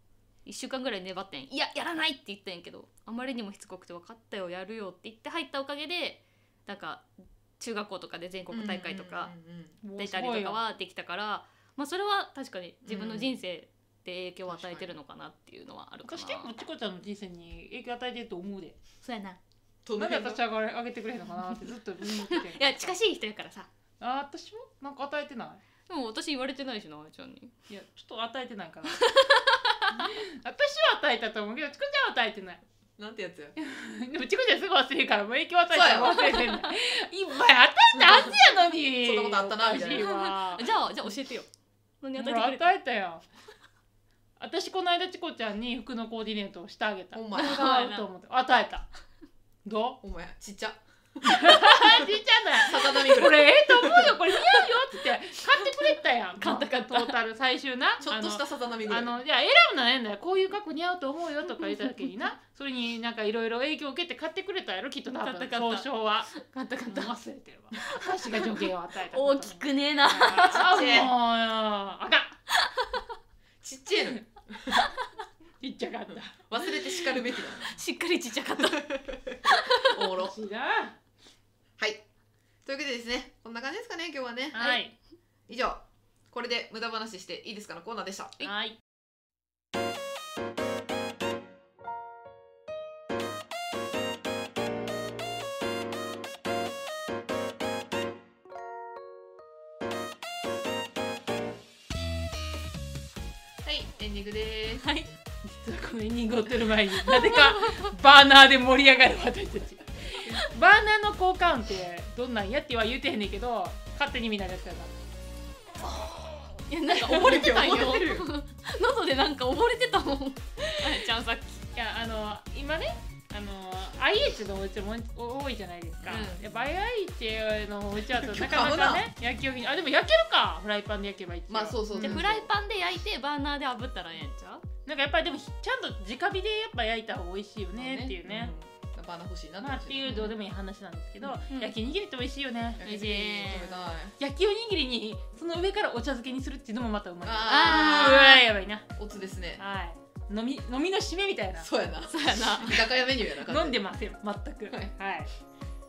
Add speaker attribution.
Speaker 1: 一週間ぐらい粘ってん「いややらない!」って言ったんやけどあまりにもしつこくて「分かったよやるよ」って言って入ったおかげでなんか中学校とかで全国大会とか
Speaker 2: うんうんうんうん
Speaker 1: 出たりとかはできたから、まあ、それは確かに自分の人生で影響を与えてるのかなっていうのはあるかな、
Speaker 3: 私結構チコちゃんの人生に影響与えてると思うで
Speaker 1: そうやない
Speaker 2: どの
Speaker 3: なんで
Speaker 2: 辺が
Speaker 3: 私はあげてくれへんのかなってずっと思 ってる
Speaker 1: や近しい人やからさ
Speaker 3: あ私もなんか与えてない
Speaker 1: でも私言われてないしなあやちゃんに
Speaker 3: いやちょっと与えてない かな私は与えたと思うけどチコちゃんは与えてない
Speaker 2: なんてや つや
Speaker 3: でもチコちゃんすぐ忘れるからもう影響与えたら忘れてんない今与えたはずやのに
Speaker 2: そんなことあったなみたいな
Speaker 3: おかしわ
Speaker 1: あじゃあじゃあ教えてよ何与えて
Speaker 3: ほ
Speaker 1: く
Speaker 3: ら
Speaker 1: れた
Speaker 3: 与えたよ私この間チコちゃんに服のコーディネートをしてあげた
Speaker 2: お前
Speaker 3: 買うと思って与えたどう
Speaker 2: お前ちっ ちゃ
Speaker 3: あちっちゃな い
Speaker 2: 坂上
Speaker 3: こ
Speaker 2: くらい
Speaker 3: れええと思うよこれ似合うよっつって買ってくれたやん
Speaker 1: 買った買った
Speaker 3: トータル最終な
Speaker 2: ちょっとした坂上ぐら
Speaker 3: あ
Speaker 2: い
Speaker 3: のいや選ぶのはええんだよこういう格好似合うと思うよとか言った時になそれになんかいろいろ影響を受けて買ってくれたやろきっと多
Speaker 1: 買った
Speaker 3: 分
Speaker 1: 買った
Speaker 3: 総称は
Speaker 1: 買った買った
Speaker 3: うん忘れてるわ私が助言を与えたこと
Speaker 1: 大きくねえな
Speaker 3: あ
Speaker 2: ちっちゃい
Speaker 3: もうあか
Speaker 2: ちっちゃいの
Speaker 3: んいっちゃかった
Speaker 2: 忘れて叱るべきだ
Speaker 1: しっかりちっちゃかった。
Speaker 2: おもろ
Speaker 3: 私だは
Speaker 2: はいというわけでですねこんな感じですかね今日はね
Speaker 3: い
Speaker 2: 以上これで無駄話していいですかのコーナーでした
Speaker 3: はい
Speaker 2: はいエンディングです
Speaker 1: はい。
Speaker 3: 実はこのエンディングを撮る前に なぜかバーナーで盛り上がる私たち バーナーの交換ってどんなんやっては言うてへんねんけど勝手にみんなでやってたない
Speaker 1: やなんか溺れてたんよ
Speaker 2: 溺れてるよ。
Speaker 1: 喉でなんか溺れてたもん。あやちゃんさっき。
Speaker 3: いやあの今ねあの IH のお家も多いじゃないですか、
Speaker 1: うん
Speaker 3: やっぱ IH のお家だとなかなかね焼きおぎにあでも焼けるかフライパンで焼けばいい
Speaker 2: まあそうそうそう
Speaker 1: じゃあフライパンで焼いてバーナーで炙ったらええんちゃう？
Speaker 3: なんかやっぱりでもひちゃんと直火でやっぱ焼いた方が美味しいよねっていうね、
Speaker 2: うんバーナー欲しいな
Speaker 3: まあっていうどうでも
Speaker 2: いい
Speaker 3: いい話なんですけど、
Speaker 1: うん
Speaker 3: 焼きにぎりって美味しいよね、
Speaker 2: 食べたい
Speaker 3: 焼きおにぎりにその上からお茶漬けにするっていうのもまたうまいう
Speaker 2: あ
Speaker 3: わーやばいな
Speaker 2: ーおつですね
Speaker 3: はい飲み飲みの締めみたいな
Speaker 2: そうやな
Speaker 1: そうやな。
Speaker 2: 居酒屋メニューやな完全に
Speaker 3: 飲んでません全く
Speaker 2: はい
Speaker 3: はい、